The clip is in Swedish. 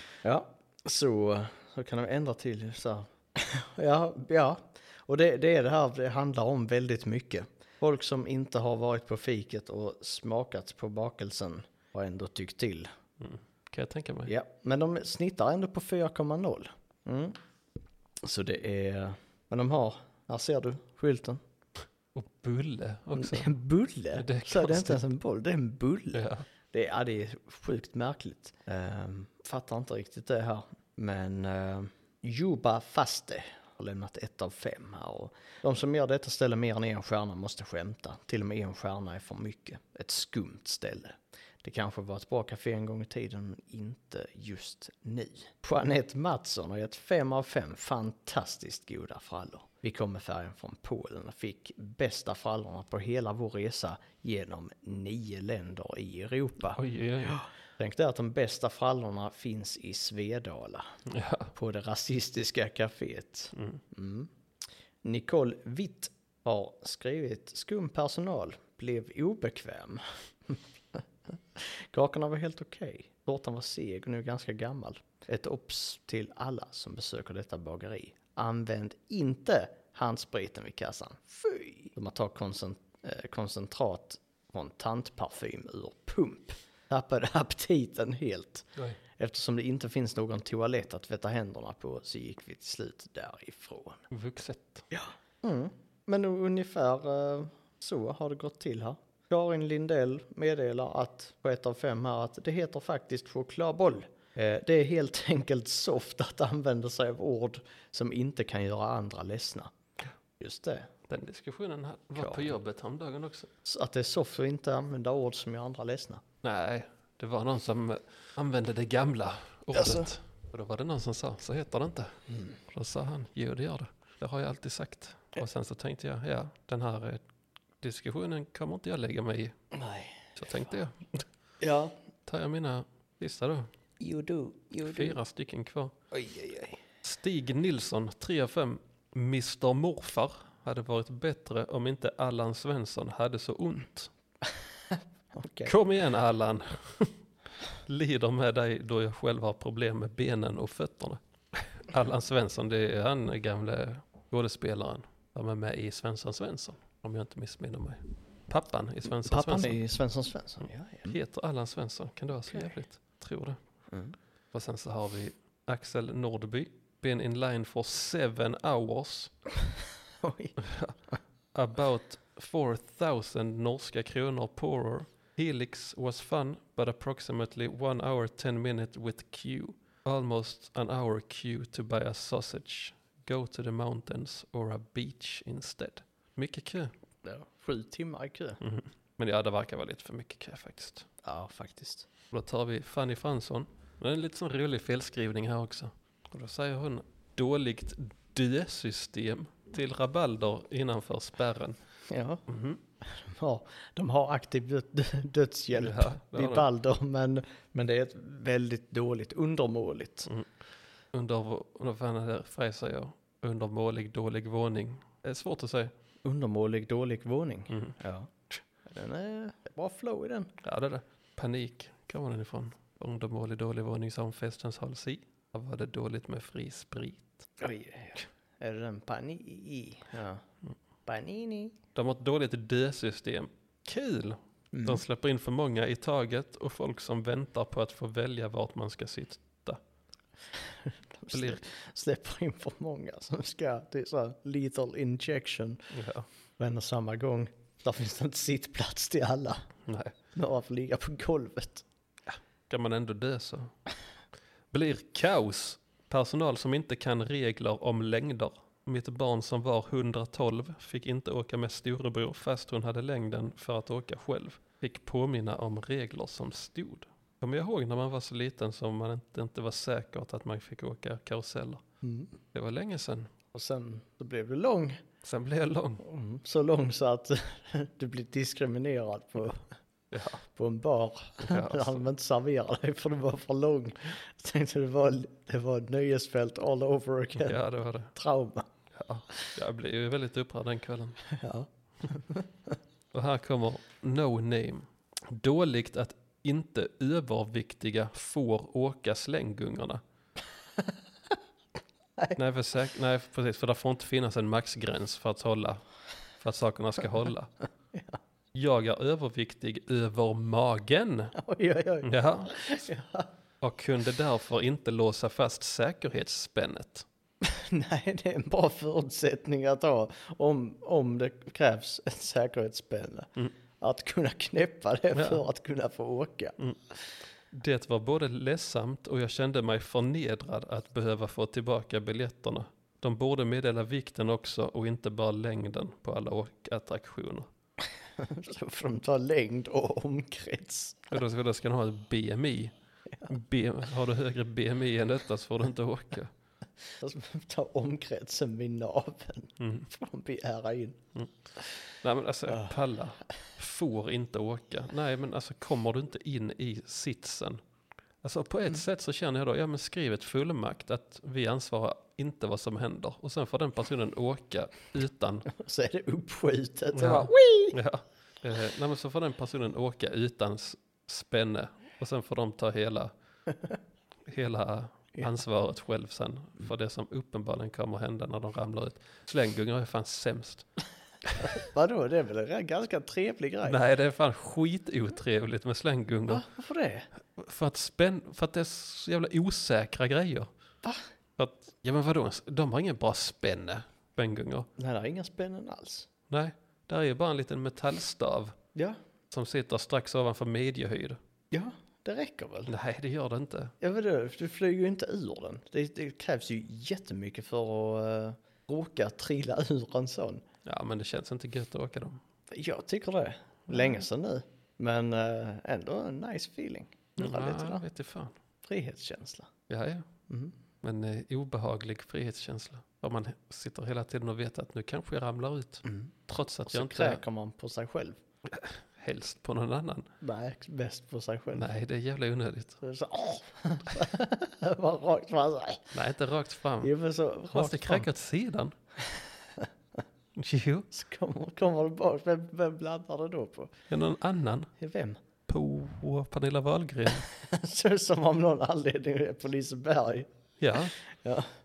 Ja, så, så kan de ändra till så här. ja, ja, och det, det är det här det handlar om väldigt mycket. Folk som inte har varit på fiket och smakat på bakelsen har ändå tyckt till. Kan jag tänka mig. Ja, men de snittar ändå på 4,0. Mm. Så det är, men de har, här ser du skylten. Och bulle också. En bulle? Det är så det är konstigt. inte ens en boll, det är en bulle. Mm. Ja. Det, ja, det är sjukt märkligt. Ehm, fattar inte riktigt det här. Men uh, eh, Juba Faste har lämnat ett av fem här. Och de som gör detta ställe mer än en stjärna måste skämta. Till och med en stjärna är för mycket. Ett skumt ställe. Det kanske var ett bra café en gång i tiden, men inte just nu. Jeanette Mattsson har gett fem av fem fantastiskt goda frallor. Vi kom med färjan från Polen och fick bästa frallorna på hela vår resa genom nio länder i Europa. Oj, oj, oj. Tänk dig att de bästa frallorna finns i Svedala, Ja. på det rasistiska kaféet. Mm. Nicole Witt har skrivit skum personal, blev obekväm. Kakorna var helt okej. Tårtan var seg och nu ganska gammal. Ett obs till alla som besöker detta bageri. Använd inte handspriten vid kassan. Fy! De har tagit koncent- eh, koncentrat från tantparfym ur pump. Tappade aptiten helt. Oj. Eftersom det inte finns någon toalett att tvätta händerna på så gick vi till slut därifrån. Vuxet. Mm. Men nog ungefär eh, så har det gått till här. Karin Lindell meddelar att på ett av fem här att det heter faktiskt chokladboll. Eh, Det är helt enkelt soft att använda sig av ord som inte kan göra andra ledsna. Just det. Den diskussionen här var Ja. på jobbet häromdagen också. Så att det är soft att inte använda ord som gör andra ledsna. Nej, det var någon som eh, använde det gamla ordet. Jaså? Och då var det någon som sa, så heter det inte. Då sa han, jo det gör det. Det har jag alltid sagt. Och sen så tänkte jag, ja den här eh, diskussionen kommer inte jag lägga mig i. Nej. Så tänkte jag, Ja. tar jag mina sista då. You do. You Fyra stycken kvar. Oj, oj, oj. Stig Nilsson, 3 av 5. Mr Morfar hade varit bättre om inte Allan Svensson hade så ont. Okej. Kom igen Allan! Lider med dig då jag själv har problem med benen och fötterna. Allan Svensson, det är han gamle skådespelaren. Han var med i Svensson Svensson, om jag inte missminner mig. Pappan i Svensson Pappan Svensson. är Svensson Svensson. Ja, ja. Heter Allan Svensson, kan det vara så Okej. jävligt? Tror det. Mm. Och sen så har vi Axel Nordby. Been in line for seven hours. Oj. About 4000 norska kronor poorer. Helix was fun, but approximately one hour 10 minute with queue. Almost an hour queue to buy a sausage. Go to the mountains or a beach instead. Mycket kö. Ja, sju timmar i kö. Men ja, det verkar vara lite för mycket kö faktiskt. Ja, faktiskt. Och Då tar vi Fanny Fransson. Det är en lite sån rolig felskrivning här också. Och då säger hon dåligt dösystem till rabalder innanför spärren. Ja, Mhm. de har, de har aktiv dö- dö- dödshjälp Ja, det har vid de. Balder, men, men det är ett väldigt dåligt, undermåligt. Under, vad fan är det Fraser jag? Undermålig dålig våning. Det är svårt att säga. Undermålig, dålig våning. Mm. Ja. Den är det är bra flow i den. Ja, det är det. Panik kommer den ifrån. Undermålig dålig våning som festens hålls i. Här var det dåligt med fri sprit. Oj, är det den panini? Ja. Panini. De har ett dåligt dösystem. Kul! Mm. De släpper in för många i taget och folk som väntar på att få välja vart man ska sitta. De Blir- slä- släpper in för många som ska, det är så här lethal injection, Ja, men och samma gång, där finns det inte sittplats till alla. nej. Några får ligga på golvet. kan man ändå dö så. Blir kaos. Personal som inte kan regler om längder. Mitt barn som var 112 fick inte åka med storebror fast hon hade längden för att åka själv. Fick påminna om regler som stod. Kommer jag ihåg när man var så liten som man inte, inte var säker på att man fick åka karuseller. Mm. Det var länge sedan. Och sen så blev du lång. Sen blev jag lång. Så lång så att du blev diskriminerad på, Ja. på en bar. Ja, alltså. Där de inte serverade dig för du var för lång. Jag tänkte det var, det var ett nöjesfält all over again. Ja, det var det. Trauma. Ja. Jag blev ju väldigt upprörd den kvällen. Ja. Och här kommer No Name. Dåligt att inte överviktiga får åka slänggungorna. nej, för säk- nej, precis. För det får inte finnas en maxgräns för att, hålla, för att sakerna ska hålla. Jag är överviktig över magen. Oj, oj, oj. Ja. Och kunde därför inte låsa fast säkerhetsspännet. Nej, det är en bra förutsättning att ha om, om det krävs ett säkerhetsspänne. Att kunna knäppa det Mm. Ja. för att kunna få åka. Det var både ledsamt och jag kände mig förnedrad att behöva få tillbaka biljetterna. De borde meddela vikten också och inte bara längden på alla å- attraktioner. Så får de ta längd och omkrets. Och då ska, då ska den ha ett BMI. B, har du högre BMI än detta så får du inte Så åka. får Alltså, de ta omkretsen vid naveln. Mm. Får de begära in. Nej men alltså jag pallar. Får inte åka. Nej men alltså kommer du inte in i sitsen. Alltså på ett sätt så känner jag då, ja men skriv ett fullmakt att vi ansvarar inte vad som händer. Och sen får den personen åka utan. Och så är det uppskjutet. Och Ja. bara, "Wii!" Ja. Eh, nej men så får den personen åka utan s- spänne. Och sen får de ta hela, hela ansvaret själv sen. För det som uppenbarligen kommer hända när de ramlar ut. Slänggungar är fan sämst. Vadå, det är väl en ganska trevlig grej? Nej det är fan skitotrevligt med slänggungar. Va? Varför det? För att, spänn, för att det är så jävla osäkra grejer. Va? För att, ja men vadå, de har ingen bra spänne, spänngungar. Nej, det är inga spännen alls. Nej, där är ju bara en liten metallstav Ja, som sitter strax ovanför midjehöjd. ja, det räcker väl. Nej, det gör det inte. Ja, vadå, du flyger ju inte ur den. Det, det krävs ju jättemycket för att uh, råka trilla ur en sån. Ja, men det känns inte gött att åka dem. Jag tycker det. Mm. Länge sedan nu. Men eh, ändå en nice feeling. Det var lite Nej, där. vet du fan. Frihetskänsla. Ja, ja. Mm. Men eh, obehaglig frihetskänsla. Om man sitter hela tiden och vet att nu kanske jag ramlar ut. Trots att Mm. Och jag så inte kräker man på sig själv. helst på någon annan. Nej, bäst på sig själv. Nej, det är jävla onödigt. Så, så, åh! Bara rakt fram. Så, äh. Nej, inte rakt fram. Jo, men så Fast det rakt fram. kräker åt sidan. Jo, Så kommer, kommer det bort. Vem, vem blandar det då på? är någon annan Vem? på Pernilla Wahlgren? Så som av någon anledning är på Liseberg. Ja, Ja.